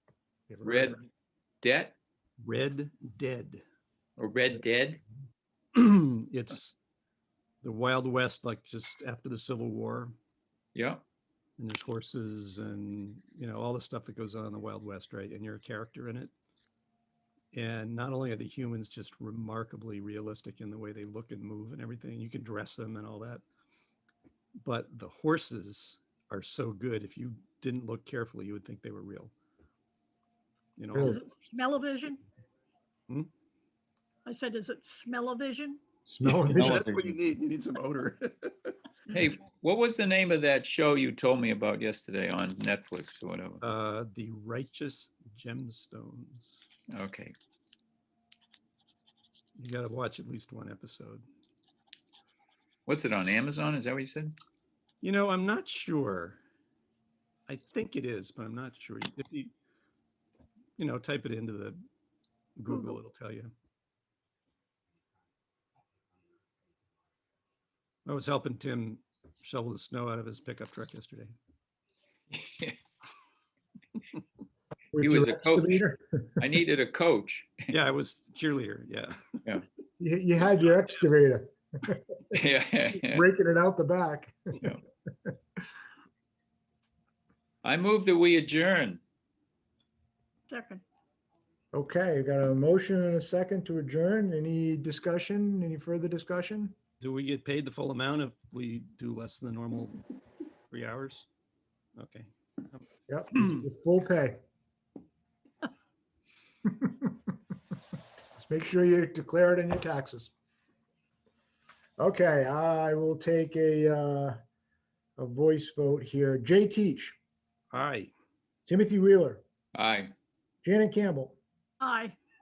You ever heard Red of it? Debt Red Dead. or Red Dead? It's the Wild West, like just after the Civil War. Yeah. And there's horses and, you know, all the stuff that goes on in the Wild West, right? And you're a character in it. And not only are the humans just remarkably realistic in the way they look and move and everything, you can dress them and all that. But the horses are so good. If you didn't look carefully, you would think they were real. You know, all Really? the Smell-o-vision? Hmm? I said, is it smell-o-vision? Smell Yeah, vision. That's what you need. You need some odor. Hey, what was the name of that show you told me about yesterday on Netflix or whatever? Uh, the righteous gemstones. Okay. You got to watch at least one episode. What's it on Amazon? Is that what you said? You know, I'm not sure. I think it is, but I'm not sure. If you, you know, type it into the Google, Google. it'll tell you. I was helping Tim shovel the snow out of his pickup truck yesterday. With He was your a coach. excavator? I needed a coach. Yeah, I was cheerleader. Yeah. You, you had your excavator, Yeah, yeah, yeah. breaking it out the back. I move that we adjourn. Second. Okay, we got a motion and a second to adjourn. Any discussion? Any further discussion? Do we get paid the full amount if we do less than the normal three hours? Okay. Yep, the full pay. Just make sure you declare it in your taxes. Okay, I will take a, uh, a voice vote here. Jay Teach, All right. Timothy Wheeler, Aye. Janet Campbell, Aye.